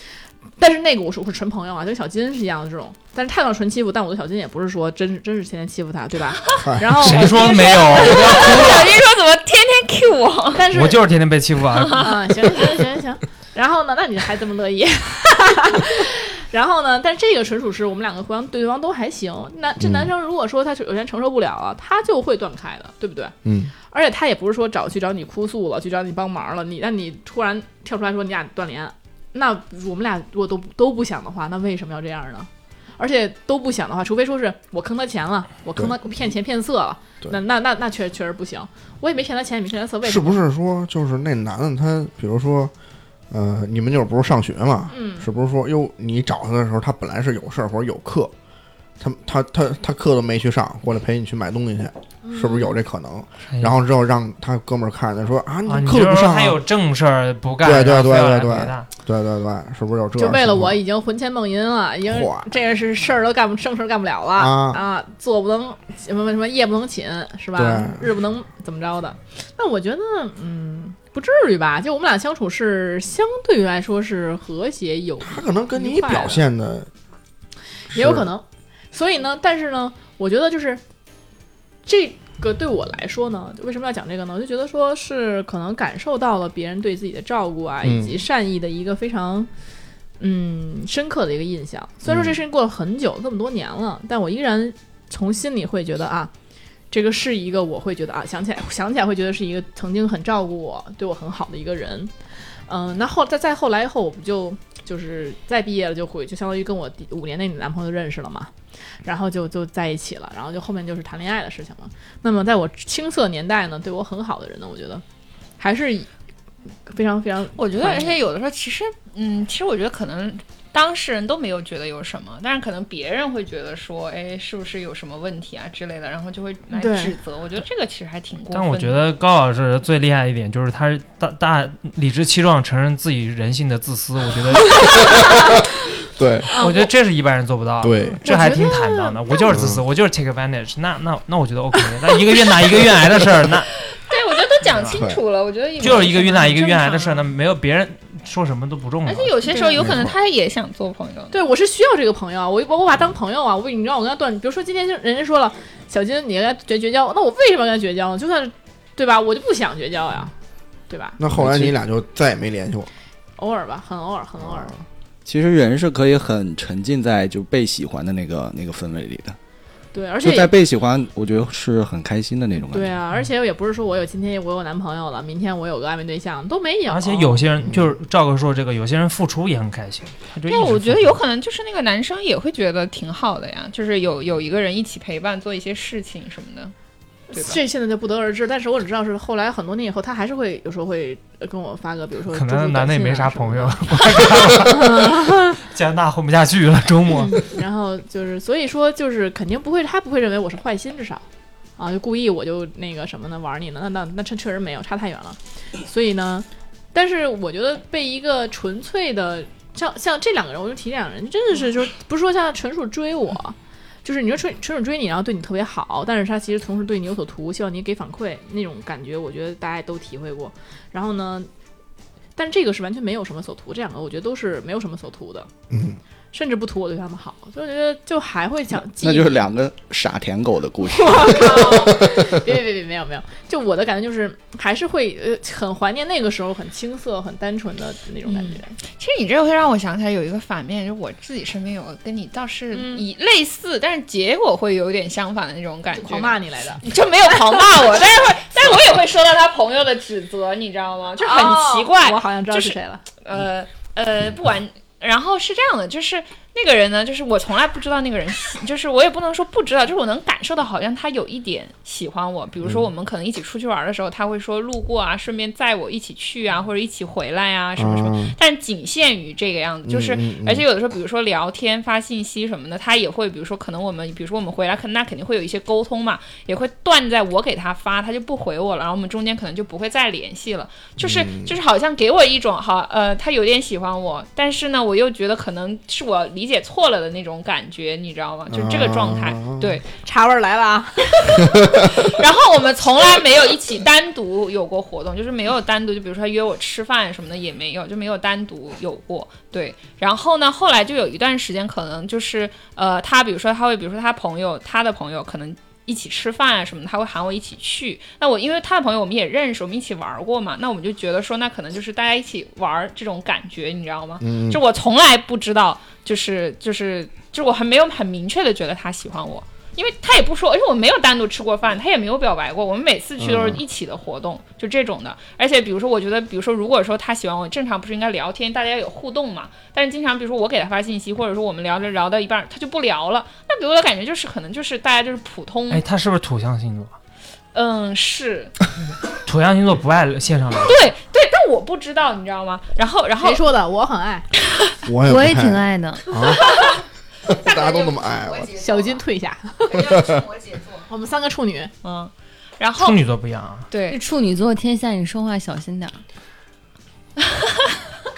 但是那个我是我是纯朋友啊，就跟小金是一样的这种，但是态度上纯欺负，但我对小金也不是说真是真是天天欺负他，对吧？然后谁说没有？我小金说怎么天天 Q 我？但是我就是天天被欺 负啊！啊，行行行行，然后呢，那你还这么乐意？ 然后呢，但这个纯属是我们两个互相对对方都还行。那这嗯男生如果说他有些承受不了了，他就会断开的，对不对？嗯。而且他也不是说找去找你哭诉了，去找你帮忙了，你那你突然跳出来说你俩断联，那我们俩如果都都不想的话，那为什么要这样呢？而且都不想的话，除非说是我坑他钱了，我坑他骗钱骗色了，对那那那那确确实不行。我也没骗他钱，也没骗他色，为什是么？不是说就是那男的他，比如说，呃，你们那会儿不是上学嘛？嗯是不是说哟，你找他的时候，他本来是有事儿或者有课，他他他他课都没去上，过来陪你去买东西去，嗯是不是有这可能？然后之后让他哥们儿看见说哎啊，啊，你课就都不是上、说啊他，有正事儿不干，对对然后非要来对对陪他对对对，是不是有这就样的情况？为了我已经魂牵梦萦了，已经嚯这是事儿都干不正事儿干不了了啊坐不能什么什么夜不能寝是吧？对日不能怎么着的。那我觉得，嗯，不至于吧？就我们俩相处是相对于来说是和谐有，他可能跟愉你快的表现的也有可能。所以呢，但是呢，我觉得就是这个对我来说呢，为什么要讲这个呢？我就觉得说是可能感受到了别人对自己的照顾啊，嗯以及善意的一个非常嗯深刻的一个印象。虽然说这事情过了很久，这么多年了，但我依然从心里会觉得啊。这个是一个我会觉得啊，想起来 想起来会觉得是一个曾经很照顾我、对我很好的一个人，嗯，那后再再后来以后，我不就就是再毕业了就回，就相当于跟我第五年那女男朋友认识了嘛，然后就就在一起了，然后就后面就是谈恋爱的事情了。那么在我青涩年代呢，对我很好的人呢，我觉得还是以非常非常，我觉得，怀而念且有的时候其实，嗯，其实我觉得可能当事人都没有觉得有什么，但是可能别人会觉得说，哎，是不是有什么问题啊之类的，然后就会来对指责。我觉得这个其实还挺过分的。但我觉得高老师最厉害一点就是他大大理直气壮承认自己人性的自私，我觉 得，对我觉得这是一般人做不到。，啊对这还挺坦荡的。我就是自私，我就是 take advantage。那那那我觉得 OK。那一个愿打一个愿挨的事儿， 那对，我觉得都讲清楚了，我觉得也没就是一个什么愿打一个很愿挨的正事儿，那常没有别人说什么都不重要而。且有些时候有可能他也想做朋友，对我是需要这个朋友啊，我我我把他当朋友啊，我你让我跟他断，比如说今天就人家说了，小金你跟他绝绝交，那我为什么要跟他绝交呢？就算是对吧，我就不想绝交呀，对吧？那后来你俩就再也没联系过。偶尔吧，很偶尔，很偶尔。哦其实人是可以很沉浸在就被喜欢的那个那个氛围里的，对，而就且在被喜欢，我觉得是很开心的那种感对觉。啊，而且也不是说我有今天我有男朋友了，明天我有个暧昧对象都没有，而且有些人就是赵哥说这个，有些人付出也很开心。他就一但直我付觉得出有可能就是那个男生也会觉得挺好的呀，就是有有一个人一起陪伴做一些事情什么的，对吧？这现在就不得而知，但是我只知道是后来很多年以后，他还是会有时候会呃跟我发个，比如说可祝福能男的也短信没啊啥什么朋的友，啊 加拿大混不下去了，周嗯末。然后就是，所以说就是肯定不会，他不会认为我是坏心，至少啊，就故意我就那个什么呢玩你呢？那那那确确实没有，差太远了。所以呢，但是我觉得被一个纯粹的像像这两个人，我就提这两个人，真的是就是不是说像纯属追我。就是你说纯纯属追你，然后对你特别好，但是他其实同时对你有所图，希望你给反馈那种感觉，我觉得大家也都体会过。然后呢，但这个是完全没有什么所图，这两个我觉得都是没有什么所图的。嗯，甚至不图我对他们好，所以我觉得就还会想记。那就是两个傻舔狗的故事。 我靠！别别别别，没有没有，就我的感觉就是还是会呃很怀念那个时候很青涩、很单纯的那种感觉。其实你这个会让我想起来有一个反面，就我自己身边有个跟你倒是嗯以类似，但是结果会有点相反的那种感觉，狂骂你来的，就没有狂骂 我，但是会，但是我也会收到他朋友的指责，你知道吗？就很奇怪，哦我好像知道就是是谁了。呃呃，不玩。然后是这样的，就是那个人呢，就是我从来不知道那个人喜， 就是我也不能说不知道，就是我能感受到好像他有一点喜欢我。比嗯如说我们可能一起出去玩的时候，他会说路过啊，顺便载我一起去啊，或者一起回来啊，什么什么。啊但仅限于这个样子，就是、嗯嗯而且有的时候，比如说聊天、发信息什么的，他也会，比如说可能我们，比如说我们回来，可那肯定会有一些沟通嘛，也会断在我给他发，他就不回我了，然后我们中间可能就不会再联系了，就是、嗯就是好像给我一种好呃，他有点喜欢我，但是呢，我又觉得可能是我理解错了的那种感觉，你知道吗？就是这个状态，啊对。茶味儿来了啊！然后我们从来没有一起单独有过活动，就是没有单独，就比如说他约我吃饭什么的也没有，就没有单独有过。对，然后呢，后来就有一段时间，可能就是呃，他比如说他会，比如说他朋友，他的朋友可能。一起吃饭啊什么的，他会喊我一起去。那我因为他的朋友我们也认识，我们一起玩过嘛，那我们就觉得说，那可能就是大家一起玩这种感觉，你知道吗？嗯，就我从来不知道，就是就是就我还没有很明确的觉得他喜欢我，因为他也不说，而且我没有单独吃过饭，他也没有表白过。我们每次去都是一起的活动，就这种的。而且比如说，我觉得，比如说，如果说他喜欢我，正常不是应该聊天，大家有互动嘛？但是经常，比如说我给他发信息，或者说我们聊着聊到一半，他就不聊了，那给我的感觉就是可能就是大家就是普通，哎，他是不是土象星座？嗯，是土象星座不爱线上聊天，对对，但我不知道，你知道吗？然后然后哎谁说的？我很爱哎我也我不也太挺爱的，啊， 大家都那么爱我，小金退下，我们三个处女，嗯，然后处女座不一样啊，对处女座天下，你说话小心点儿。